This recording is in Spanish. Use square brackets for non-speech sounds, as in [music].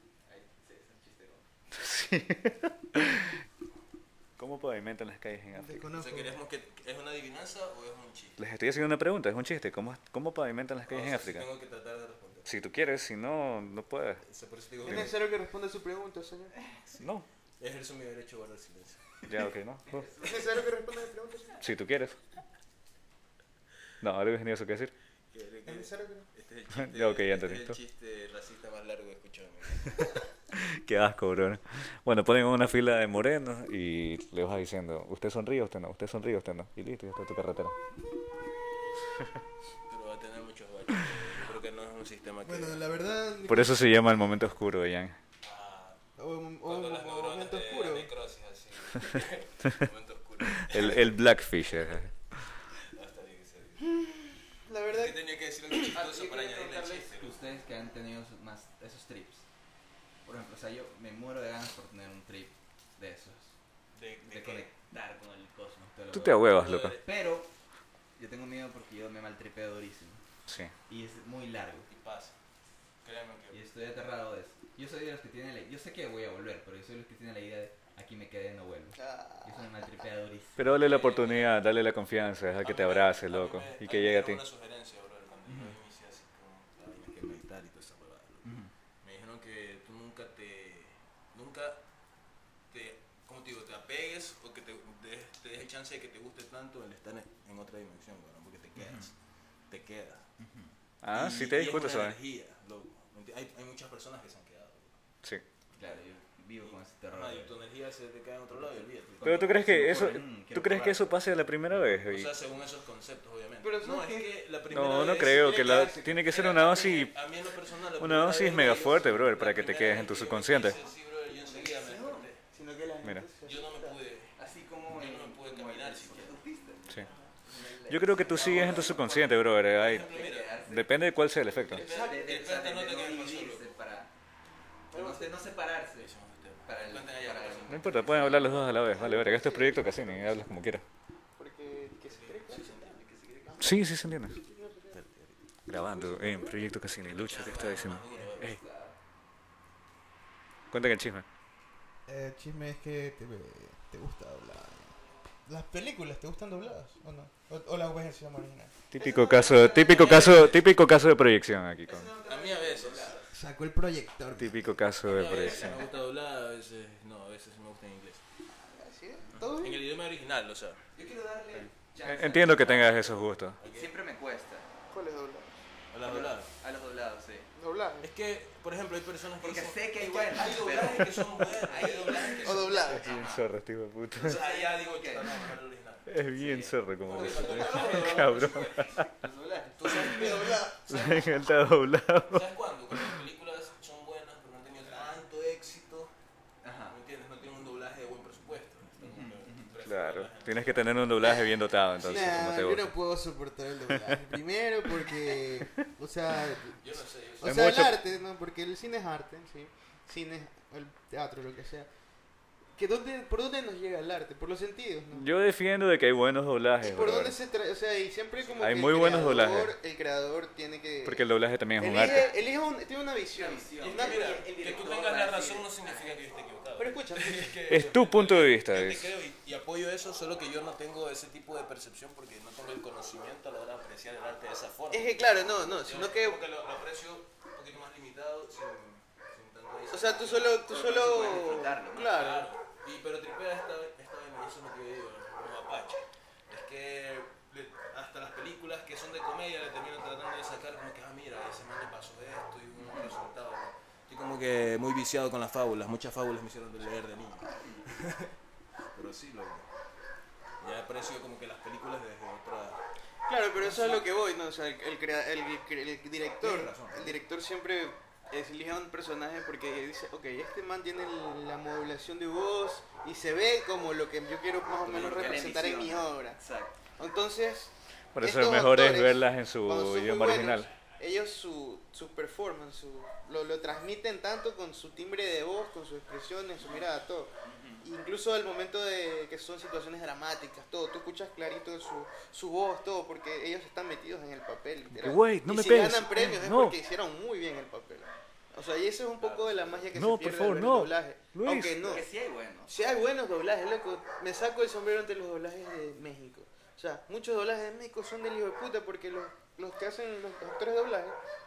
Sí. ¿Cómo pavimentan las calles en África? O Desconozco. sea, queremos que es una adivinanza o es un chiste. Les estoy haciendo una pregunta, es un chiste. ¿Cómo, cómo pavimentan las O calles en sea, África? Tengo que tratar de responder. Si tú quieres, si no, no puedes. O sea, por eso digo ¿Es que necesario que responda a su pregunta, señor? No. ejerzo mi derecho a guardar silencio. Ya, ok, no. no. ¿Es necesario que responda a su pregunta, señor? Si tú quieres. No, algo ingenioso que decir. Que- que- ¿Es necesario que responda? [laughs] Este es el chiste, Ya, ok, ya este entendí. es el chiste racista más largo que he escuchado. en mi vida. [laughs] Qué asco, bro. Bueno, ponen una fila de morenos y le vas diciendo, usted sonríe, usted no, usted sonríe, usted no. Y listo, ya está tu carretera. Pero va a tener muchos baches. Yo creo que no es un sistema que. Bueno, la verdad... Por eso se llama el momento oscuro, Ian. Ah, O, o un cuando las neuronas momento te dan oscuro. necrosis, así. [laughs] momento oscuro. El, el Blackfish. eh. Hasta bien que se diga. La Es Ah, verdad... que tenía que decir algo chistoso Ah, yo para quería añadirle al preguntarles chiste. que ustedes que han tenido esos- más esos trips. Por ejemplo, o sea, yo me muero de ganas por tener un trip de esos. De, De, de que- conectar con el cosmos. todo lo Tú que- te ahuevas, loco. Pero yo tengo miedo porque yo me maltripeo durísimo. Sí. Y es muy largo. Y pasa. Créanme Y que. estoy aterrado de eso. Yo soy de los que tienen la Yo sé que voy a volver, pero yo soy de los que tienen la idea de aquí me quedé, no vuelvo. Yo soy Ah, un maltripeado durísimo. Pero dale la oportunidad, dale la confianza, deja que A te mí me- a abrace, mí loco. me- Y mí que me llegue a ti. dieron una sugerencia, bro, cuando yo inicié así como. la vaina que meditar y toda esa huevada, loco. Me dijeron que tú nunca te. Nunca te. ¿Cómo te digo? Te apegues o que te des, te des el chance de que te guste tanto el estar en, en otra dimensión, weón, porque te quedas. Te quedas. Ah, Y- sí y te es discuto una eso, eh. energía, loco. ¿me enti- Hay, hay muchas personas que se han quedado. loco. Sí. Claro, yo vivo con ese terror. Ajá, y tu energía se te cae en otro lado y olvídate. Pero tú crees que eso, ¿tú Mm, quiero crees que probar. eso pase la primera vez? O Y- sea, según esos conceptos, obviamente. Pero no, ¿sabes es qué? que la primera No, no vez- creo que la quedarse. tiene que ser Mira, una a mí- dosis. A mí en lo personal, la una primera dosis vez mega que yo- fuerte, brother, la para que te primera quedes vez en tu que yo subconsciente. hice, Sí, brother, yo enseguida me desperté. sino que la gente Mira. se- Yo no me pude. Así como. Yo no me pude caminar siquiera. Sí. Yo creo que tú sigues en tu subconsciente, brother. eh. ahí. Depende de cuál sea el efecto. De, de, o sea, de, Espérate, no de te no quedes con dividirse solo. para. No, sé, no separarse. Ese es un tema. Para el- Cuenten allá, para por el- No importa, pueden hablar los dos a la vez. Vale, verga, esto es proyecto Cassini, hablas como quieras. Porque que se cree que Sí, sí se entiende. Grabando en Proyecto Cassini, Lucho te está diciendo. Ey. Cuéntame el chisme. Eh, El chisme es que te, te gusta doblar. ¿Las películas te gustan dobladas o no? ¿O, o las ves en su idioma original? Típico caso, típico caso, típico caso de proyección aquí con. A mí a veces. Sacó el proyector. Típico caso de A veces me proyección. gusta doblada, a veces no, a veces me gusta en inglés. ¿Sí? ¿Todo En bien? el idioma original, o sea. Yo quiero darle. chance. Entiendo que tengas esos gustos. Siempre me cuesta. ¿Cuál es doblar? A las dobladas. A los doblados, sí. ¿Doblar? Es que, por ejemplo, hay personas que Porque dicen- sé que hay es buenas, Hay doblajes que son buenas, hay doblajes que ¿O son... doblar? Es bien zorro, este hijo de puta. O sea, ya digo que no, mejor el original. Es bien zorro como Porque que- cuando hablamos [laughs] de Cabrón. [laughs] Los doblados. Tú sabes que doblar- Me encanta doblado. ¿Sabes cuándo? Cuando las películas son buenas, pero no han tenido tanto éxito, Ajá. ¿me entiendes? No tienen un doblaje de buen presupuesto. Están como que- Claro, tienes que tener un doblaje bien dotado entonces, como Nah, te yo no gusta. puedo soportar el doblaje. Primero porque, o sea, Yo no sé, yo o Es sea el mucho- arte, ¿no? Porque el cine es arte, ¿sí? Cine, el teatro, lo que sea. que dónde, ¿Por dónde nos llega el arte? Por los sentidos, ¿no? Yo defiendo de que hay buenos doblajes, ¿Por brother, dónde se trae? O sea, y siempre como Hay que el muy buenos creador- doblajes. El creador tiene que... porque el doblaje también es un elige, arte. elige un- tiene una visión. Una visión. y Mira, una- el que tú director tengas va a la decir- razón no significa que yo esté equivocado. Pero escucha, Es tu punto de vista, Yo te dice. creo y, y apoyo eso, solo que yo no tengo ese tipo de percepción porque no tengo el conocimiento a la hora de apreciar el arte de esa forma. es que claro, no, no, Yo sino que... como lo, lo aprecio un poquito más limitado, sin, sin tanto O sea, tú solo... Tú Pero solo... se puede disfrutarlo, ¿no? Claro. Claro, y, pero tripea esta, esta vaina, eso es lo que yo digo, los apache. Es que le- hasta las películas que son de comedia le terminan tratando de sacar como que, ah, mira, ese man le pasó esto y hubo un resultado. Estoy como que muy viciado con las fábulas, muchas fábulas me hicieron de leer de niño. [laughs] pero sí, loco. Ya aprecio como que las películas desde otra... Claro, pero eso es lo que voy, ¿no? O sea, el, el crea- el- el director, Tienes razón. el director siempre es- elige a un personaje porque dice, ok, este man tiene el- la modulación de voz y se ve como lo que yo quiero más o Como menos lo que él representar en mi ambiciona. obra. Exacto. Entonces, Por eso lo estos mejor es actores, verlas en cuando son su muy idioma original. buenos, ellos su, su performance, su- lo, lo transmiten tanto con su timbre de voz, con su expresión, en su mirada, todo. Incluso al momento de que son situaciones dramáticas, todo, tú escuchas clarito su, su voz, todo, porque ellos están metidos en el papel. literal. "Güey, no y me si pegues, ganan premios es no". porque hicieron muy bien el papel. O sea, y eso es un poco de la magia que No, se por pierde favor, al ver no. el doblaje. Luis. Aunque no. Porque sí hay buenos. Si hay buenos doblajes, loco, me saco el sombrero ante los doblajes de México. O sea, muchos doblajes de México son del hijo de puta porque los, los que hacen los actores de doblaje